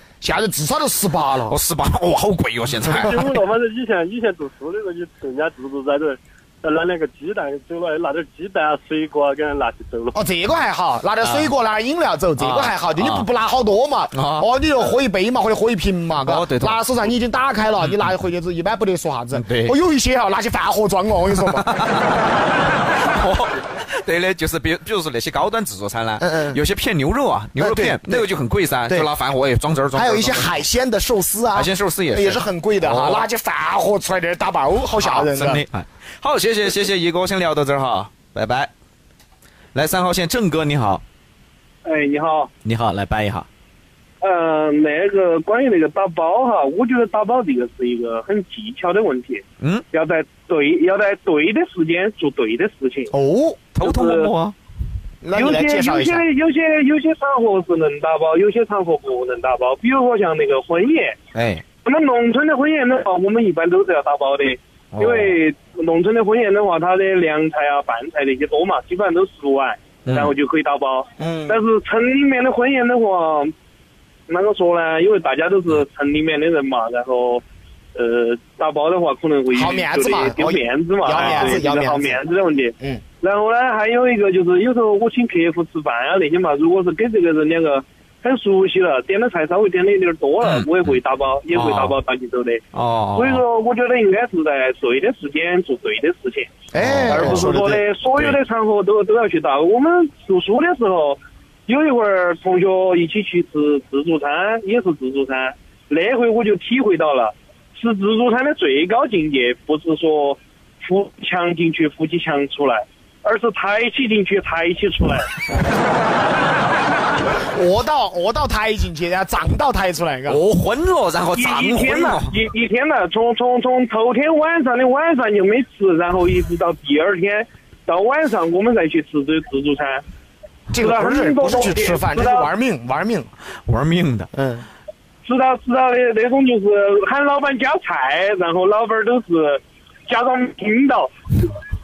现在至少都十八了，我十八，哇，好贵哦，现在。因为我反正以前以前读书的时候，就吃人家自助餐的，拿两个鸡蛋走了，拿点鸡蛋啊、水果啊给人拿去走了。哦，这个还好，拿点水果，拿点饮料走，这个还好，啊就你不不拿好多嘛，啊哦，你就喝一杯嘛，或者喝一瓶嘛，嘎哦对头拿手上你已经打开了，你拿回去之后一般不得说啥子，对哦，有一些哈，拿起饭盒装哦，我跟你说嘛，哦对的，就是比比如说那些高端自助餐呢嗯，嗯哎有些片牛肉啊，牛肉对片对那个就很贵噻，对就拿饭盒哎装这儿装这儿。还有一些装这儿海鲜的寿司啊，海鲜寿司也是也是很贵的哈，哦拿起饭盒出来的打包，好吓人真啊！的。哎好，谢谢谢谢一哥，先聊到这儿哈，拜拜。来三号线郑哥你好，哎，你好，你好，来掰一下。呃，那个关于那个打包哈，我觉得打包这个是一个很技巧的问题，嗯，要在对要在对的时间做对的事情。哦，偷偷摸摸啊。那有些有些有些有些场合是能打包，有些场合不能打包。比如说像那个婚宴，哎，那么农村的婚宴的话，我们一般都是要打包的，哦因为农村的婚宴的话，它的凉菜啊、拌菜那些多嘛，基本上都熟完，嗯然后就可以打包。哦嗯但是城里面的婚宴的话，啷个说呢？因为大家都是城里面的人嘛，然后。呃，打包的话可能会好面子觉嘛得丢哦面子嘛，哎要面子对要这个好面子面子的问题。嗯，然后呢，还有一个就是有时候我请客户吃饭啊那些嘛，如果是给这个人两个很熟悉了，点的菜稍微点的有点多嗯了，我也会打包，也会打包带起走的。哦所以说，我觉得应该是在对的时间做对的事情，哎而不是说说得的对所有的场合都都要去到。我们读书的时候，有一会儿同学一起去吃自助餐，也是自助餐，那回我就体会到了，吃自助餐的最高境界，不是说扶墙进去扶起墙出来，而是抬起进去抬起出来。饿到饿到抬进去，然后胀到抬出来，哦嘎。饿哦昏了，然一一天嘛，一一天嘛，从从从头天晚上的晚上就没吃，然后一直到第二天到晚上，我们再去吃这自助餐。这个不是不是去吃饭，这是玩命玩命玩命的。嗯，知道知道的那种就是喊老板加菜，然后老板都是假装没听到，